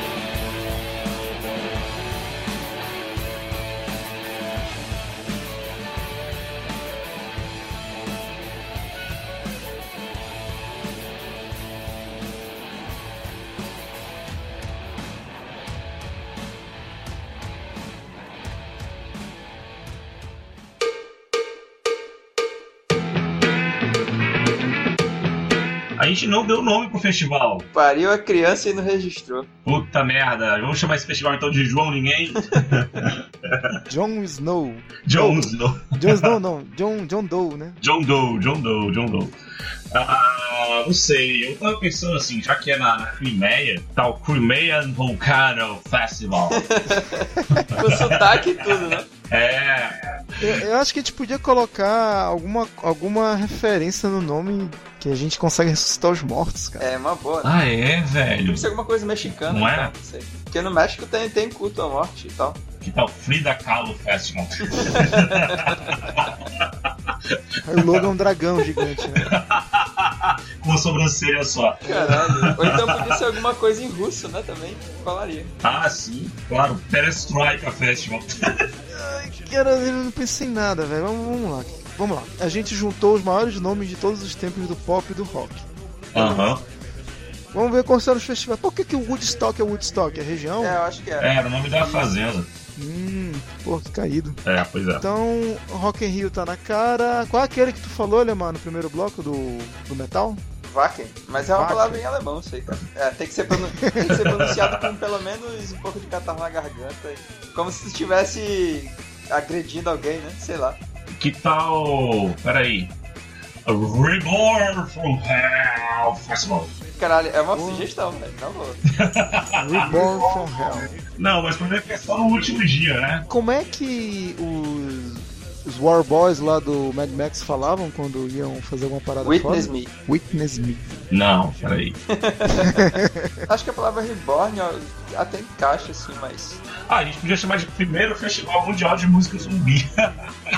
A gente não deu nome pro festival. Pariu a criança e não registrou. Puta merda. Vamos chamar esse festival então de João Ninguém? John Snow. John Snow. John Snow não, John, John Doe, né? John Doe, John Doe, John Doe. Ah, não sei. Eu tava pensando assim, já que é na, na Crimeia, tá o Crimean Volcano Festival. Com sotaque e tudo, né? É. Eu, eu acho que a gente podia colocar alguma, alguma referência no nome que a gente consegue ressuscitar os mortos, cara. É, uma boa. Ah, é, velho. ser alguma coisa mexicana, Não é? então, sei. Porque no México tem, tem culto à morte e tal. Que tal Frida Kahlo Festival? Aí o logo é um dragão gigante, né? Com uma sobrancelha só. Caralho. Ou então podia ser alguma coisa em russo, né? Também falaria. Ah, sim, claro. Perestroika Festival. Cara, eu não pensei em nada, velho. Vamos, vamos lá. Vamos lá. A gente juntou os maiores nomes de todos os tempos do pop e do rock. Aham. Vamos ver quais eram os festivais. Por que, que o Woodstock é Woodstock? É região? É, eu acho que era. Era o nome da fazenda. Hum, pô, que caído. É, pois é. Então, Rock in Rio tá na cara. Qual é aquele que tu falou, Lemar, no primeiro bloco do, do metal? Wacken. Mas é uma Wacken. palavra em alemão, sei, cara. É, tem que ser, pronu- tem que ser pronunciado com pelo menos um pouco de catarro na garganta. Como se estivesse agredindo alguém, né? Sei lá. Que tal. Peraí. Reborn from Hell Festival. Caralho, é uma sugestão, velho. Não vou. Reborn from Hell. Ah, Não, mas o problema é que é só no último dia, né? Como é que os, os War Boys lá do Mad Max falavam quando iam fazer alguma parada Witness foda? me. Witness me. Não, peraí. Acho que a palavra reborn ó, até encaixa assim, mas. Ah, a gente podia chamar de primeiro Festival Mundial de Música Zumbi.